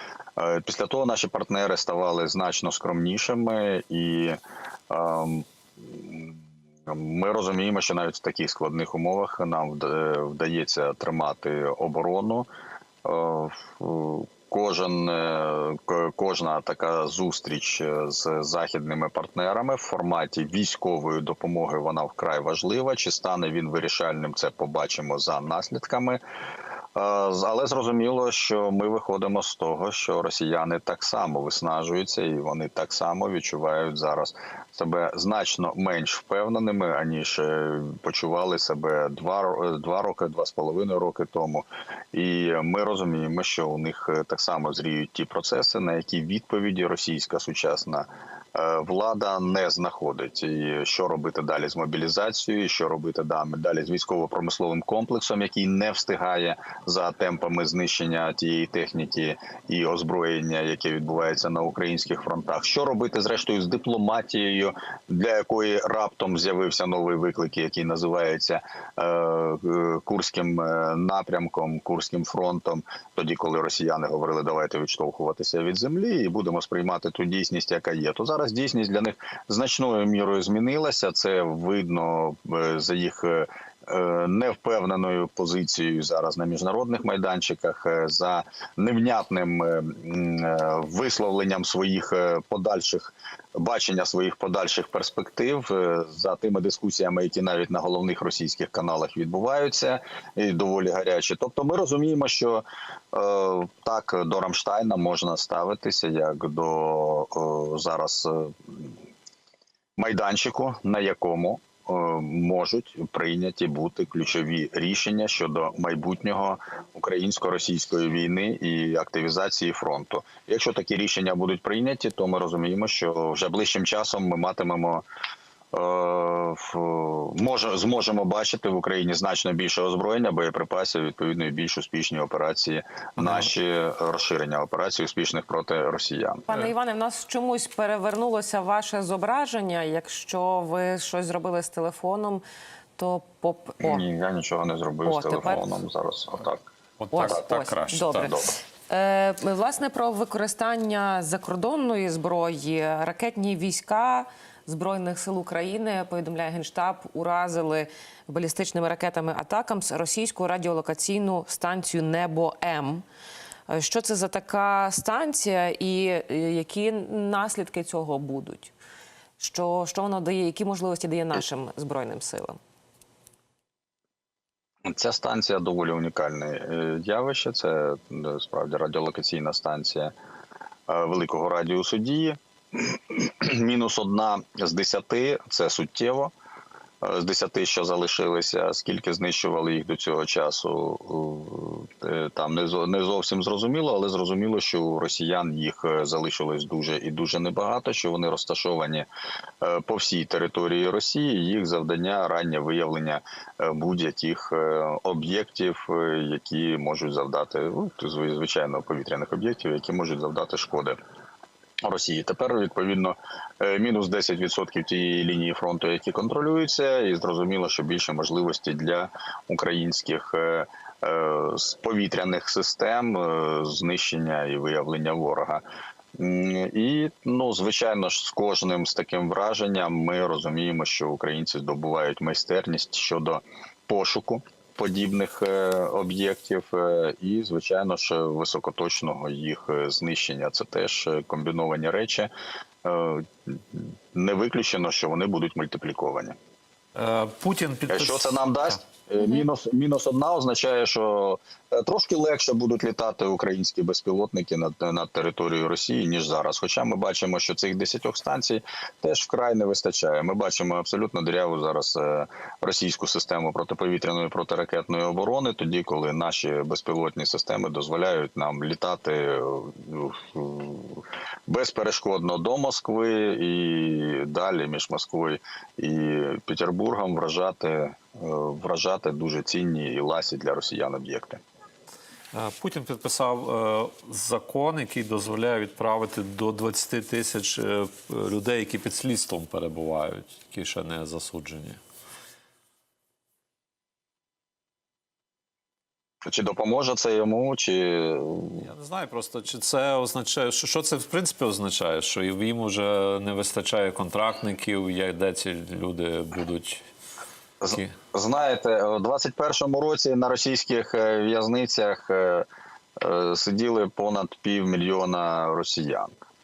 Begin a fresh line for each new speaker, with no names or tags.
Е, Після того наші партнери ставали значно скромнішими і. ем, ми розуміємо, що навіть в таких складних умовах нам вда- вдається тримати оборону. Е, Кожен е, кожна така зустріч е, з західними партнерами в форматі військової допомоги вона вкрай важлива. Чи стане він вирішальним? Це побачимо за наслідками. Е, Але зрозуміло, що ми виходимо з того, що росіяни так само виснажуються, і вони так само відчувають зараз себе значно менш впевненими, аніж е, почували себе два, два роки, два з половиною роки тому. І ми розуміємо, що у них е, так само зріють ті процеси, на які відповіді російська сучасна е, влада не знаходить. І що робити далі з мобілізацією, що робити да- далі з військово-промисловим комплексом, який не встигає за темпами знищення тієї техніки і озброєння, яке відбувається на українських фронтах. Що робити зрештою з дипломатією, для якої раптом з'явився новий виклик, який називається е, е, Курським е, напрямком, Курським фронтом. Тоді, коли росіяни говорили, давайте відштовхуватися від землі і будемо сприймати ту дійсність, яка є. То зараз дійсність для них значною мірою змінилася. Це видно е, за їх е, невпевненою позицією зараз на міжнародних майданчиках, е, за невнятним е, е, висловленням своїх е, подальших бачення своїх подальших перспектив, е, за тими дискусіями, які навіть на головних російських каналах відбуваються, і доволі гарячі. Тобто, ми розуміємо, що е, так до Рамштайна можна ставитися як до е, зараз. е, майданчику, на якому е, можуть прийняті бути ключові рішення щодо майбутнього українсько-російської війни і активізації фронту. Якщо такі рішення будуть прийняті, то ми розуміємо, що вже ближчим часом ми матимемо. Е, Може, зможемо бачити в Україні значно більше озброєння, боєприпасів, відповідно, і більш успішні операції, наші розширення операцій успішних проти росіян.
Пане Іване, в нас чомусь перевернулося ваше зображення. Якщо ви щось зробили з телефоном, то поп... О,
Ні, я нічого не зробив
О,
з
тепер-
телефоном. Зараз отак.
От
Ось,
так, так
ось,
краще.
добре.
Так.
Добре.
Е, власне, про використання закордонної зброї ракетні війська Збройних сил України, повідомляє Генштаб, уразили балістичними ракетами Атакамс російську радіолокаційну станцію Небо М. Е, Що це за така станція, і е, які наслідки цього будуть? Що, що воно дає, які можливості дає нашим збройним силам?
Ця станція доволі унікальне е, явище. Це справді радіолокаційна станція великого радіусу дії. Мінус одна з десяти це суттєво. Е, З десяти, що залишилися, скільки знищували їх до цього часу, е, там не зо- не зовсім зрозуміло, але зрозуміло, що у росіян їх е, залишилось дуже і дуже небагато. Що вони розташовані по всій території Росії. Їх завдання раннє виявлення будь-яких об'єктів, які можуть завдати ну, звичайно повітряних об'єктів, які можуть завдати шкоди. Росії тепер відповідно е, мінус 10% тієї лінії фронту, які контролюються, і зрозуміло, що більше можливості для українських е, е, повітряних систем знищення і виявлення ворога. І ну, звичайно ж, з кожним з таким враженням ми розуміємо, що українці здобувають майстерність щодо пошуку подібних е, об'єктів, е, і звичайно ж високоточного їх е, знищення. Це теж комбіновані речі. Не виключено, що вони будуть мультипліковані.
Е, Путін підпис...
Що це нам дасть? Е, Мінус мінус одна означає, що е, трошки легше будуть літати українські безпілотники над, над територією Росії ніж зараз. Хоча ми бачимо, що цих десятьох станцій теж вкрай не вистачає. Ми бачимо абсолютно диряву зараз російську систему протиповітряної протиракетної оборони, тоді коли наші безпілотні системи дозволяють нам літати безперешкодно до Москви і далі між Москвою і Петербургом вражати е, вражати дуже цінні і ласі для росіян об'єкти.
Е, Путін підписав е, закон, який дозволяє відправити до 20 тисяч людей, які під слідством перебувають, які ще не засуджені.
Чи допоможе це йому, чи
Я не знаю просто, чи це означає, що, що це в принципі означає, що їм вже не вистачає контрактників, як де ці люди будуть.
З- знаєте, у 21-му році на російських е, в'язницях е, е, сиділи понад півмільйона росіян.